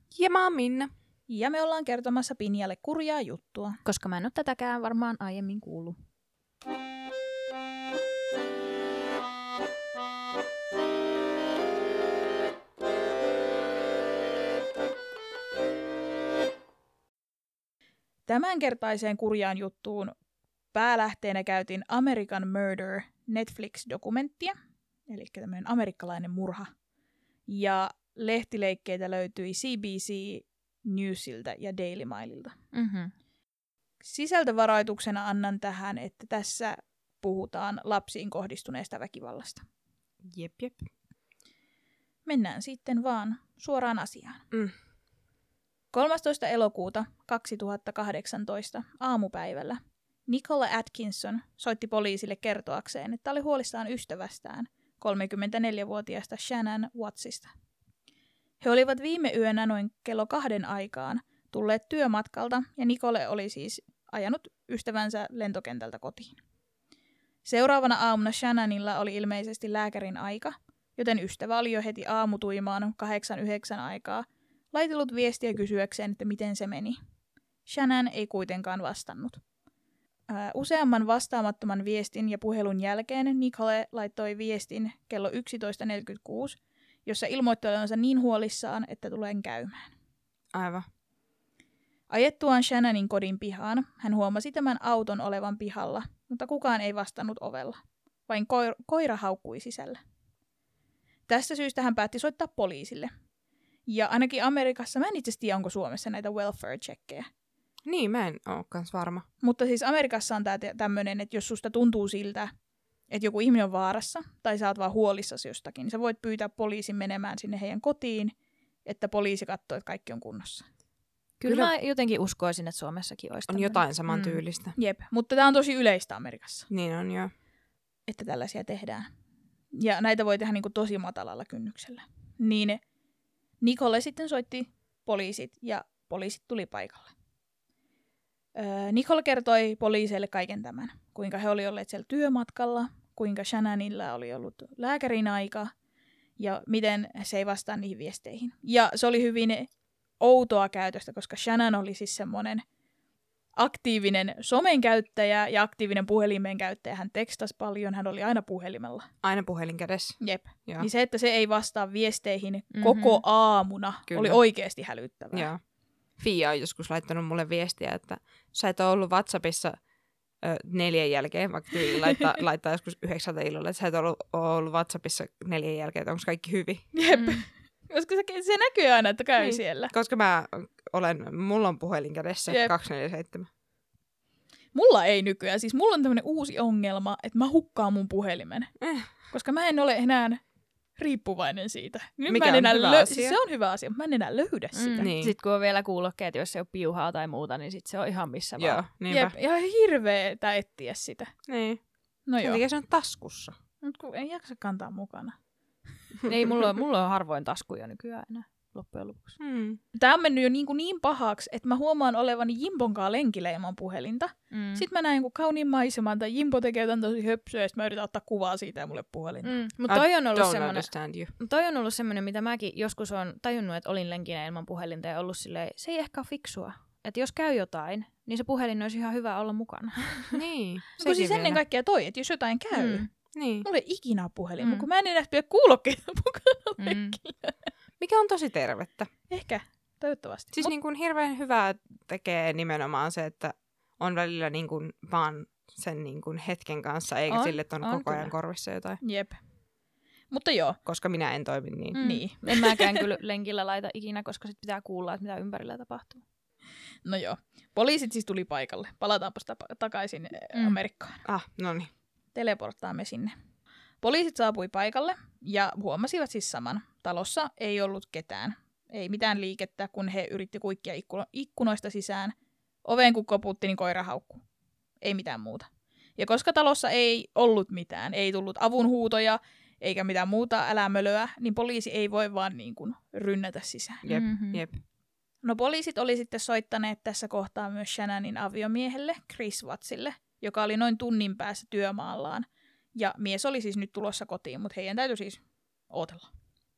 Ja mä oon Minna. Ja me ollaan kertomassa Pinjalle kurjaa juttua. Koska mä en ole tätäkään varmaan aiemmin kuullut. Tämänkertaiseen kurjaan juttuun päälähteenä käytiin American Murder Netflix-dokumenttia, eli tämmöinen amerikkalainen murha. Ja lehtileikkeitä löytyi CBC Newsiltä ja Daily Maililta. Mm-hmm. Sisältövaroituksena annan tähän, että tässä puhutaan lapsiin kohdistuneesta väkivallasta. Jep, jep. Mennään sitten vaan suoraan asiaan. Mm. 13. elokuuta 2018 aamupäivällä Nicola Atkinson soitti poliisille kertoakseen, että oli huolissaan ystävästään, 34-vuotiaasta Shannon Wattsista. He olivat viime yönä noin kello kahden aikaan tulleet työmatkalta ja Nicole oli siis ajanut ystävänsä lentokentältä kotiin. Seuraavana aamuna Shannonilla oli ilmeisesti lääkärin aika, joten ystävä oli jo heti aamutuimaan 8-9 aikaa laitellut viestiä kysyäkseen, että miten se meni. Shannon ei kuitenkaan vastannut. Useamman vastaamattoman viestin ja puhelun jälkeen Nicole laittoi viestin kello 11.46, jossa ilmoitti olevansa niin huolissaan, että tulen käymään. Aivan. Ajettuaan Shannonin kodin pihaan, hän huomasi tämän auton olevan pihalla, mutta kukaan ei vastannut ovella. Vain koir- koira haukkui sisällä. Tästä syystä hän päätti soittaa poliisille. Ja ainakin Amerikassa, mä en itse tiedä, onko Suomessa näitä welfare-checkejä. Niin, mä en oo kans varma. Mutta siis Amerikassa on tää tämmöinen, että jos susta tuntuu siltä, että joku ihminen on vaarassa, tai sä oot vaan huolissasi jostakin, niin sä voit pyytää poliisin menemään sinne heidän kotiin, että poliisi katsoo, että kaikki on kunnossa. Kyllä, Kyllä. mä jotenkin uskoisin, että Suomessakin olisi On jotain samantyylistä. Mm. Jep, mutta tämä on tosi yleistä Amerikassa, Niin on joo. että tällaisia tehdään. Ja näitä voi tehdä niinku tosi matalalla kynnyksellä. Niin Nicole sitten soitti poliisit ja poliisit tuli paikalle. Nicole kertoi poliiseille kaiken tämän. Kuinka he oli olleet siellä työmatkalla, kuinka Shannonilla oli ollut lääkärin aika ja miten se ei vastaa niihin viesteihin. Ja se oli hyvin outoa käytöstä, koska Shannon oli siis semmoinen aktiivinen somen käyttäjä ja aktiivinen puhelimen käyttäjä. Hän tekstasi paljon, hän oli aina puhelimella. Aina puhelin kädessä. Jep. Joo. Niin se, että se ei vastaa viesteihin Mhm. koko aamuna, Kyllä. oli oikeasti hälyttävää. Joo. Fia on joskus laittanut mulle viestiä, että sä et ole ollut WhatsAppissa ö, neljän jälkeen, vaikka tyyli laittaa, laittaa joskus yhdeksältä illalla, että sä et ollut, ole ollut WhatsAppissa neljän jälkeen, että onko kaikki hyvin. Jep. Mm. Koska se, se näkyy aina, että käy Niin. siellä. Koska mä olen, mulla on puhelin kädessä Jep. 247. Mulla ei nykyään. Siis mulla on tämmöinen uusi ongelma, että mä hukkaan mun puhelimen. Eh. Koska mä en ole enää riippuvainen siitä. Nyt Mikä mä en on enää hyvä lö- asia. Siis se on hyvä asia, mutta mä en enää löydä sitä. Niin. Niin. Sitten kun on vielä kuulokkeet, jos ei ole piuhaa tai muuta, niin sit se on ihan missä Joo, vaan. niinpä. Jep, ihan hirveetä etsiä sitä. Niin. No Sen joo, se on taskussa. mutta kun ei jaksa kantaa mukana. ei, mulla on, mulla on harvoin taskuja nykyään enää loppujen lopuksi. Hmm. Tämä on mennyt jo niin, kuin niin pahaksi, että mä huomaan olevani Jimbonkaan lenkillä ilman puhelinta. Mm. Sitten mä näen kauniin maiseman tai Jimbo tekee jotain tosi höpsöä, ja sit mä yritän ottaa kuvaa siitä ja mulle puhelin. Mm. Mm. Mutta toi on ollut semmoinen, toi on ollut semmoinen, mitä mäkin joskus on tajunnut, että olin lenkinä ilman puhelinta ja ollut silleen, se ei ehkä ole fiksua. Että jos käy jotain, niin se puhelin olisi ihan hyvä olla mukana. niin. Kun siis sekin ennen kaikkea toi, että jos jotain käy, mm. Mm. Niin. mulla ei ikinä puhelin, Mm. kun mä en enää pidä kuulokkeita mukana Mm. lenkillä. Mikä on tosi tervettä. Ehkä, toivottavasti. Siis Mut, niin kuin hirveän hyvää tekee nimenomaan se, että on välillä niin kuin vaan sen niin kuin hetken kanssa, eikä On, sille, että on, on koko ajan kyllä. korvissa jotain. Jep. Mutta joo, Koska minä en toimi niin. Mm. niin. En mäkään kyllä lenkillä laita ikinä, koska sit pitää kuulla, että mitä ympärillä tapahtuu. No joo. Poliisit siis tuli paikalle. Palataanpas tapa- takaisin mm. Mm. Amerikkaan. Ah, no niin. Teleporttaamme sinne. Poliisit saapui paikalle ja huomasivat siis saman. Talossa ei ollut ketään. Ei mitään liikettä, kun he yritti kuikkia ikkuno- ikkunoista sisään. Oveen kun koputti, niin koira haukkui. Ei mitään muuta. Ja koska talossa ei ollut mitään, ei tullut avunhuutoja eikä mitään muuta älämölöä, niin poliisi ei voi vaan niin kuin rynnätä sisään. Jep, Mhm. jep. No poliisit oli sitten soittaneet tässä kohtaa myös Shannonin aviomiehelle, Chris Wattsille, joka oli noin tunnin päässä työmaallaan. Ja mies oli siis nyt tulossa kotiin, mutta heidän täytyy siis ootella.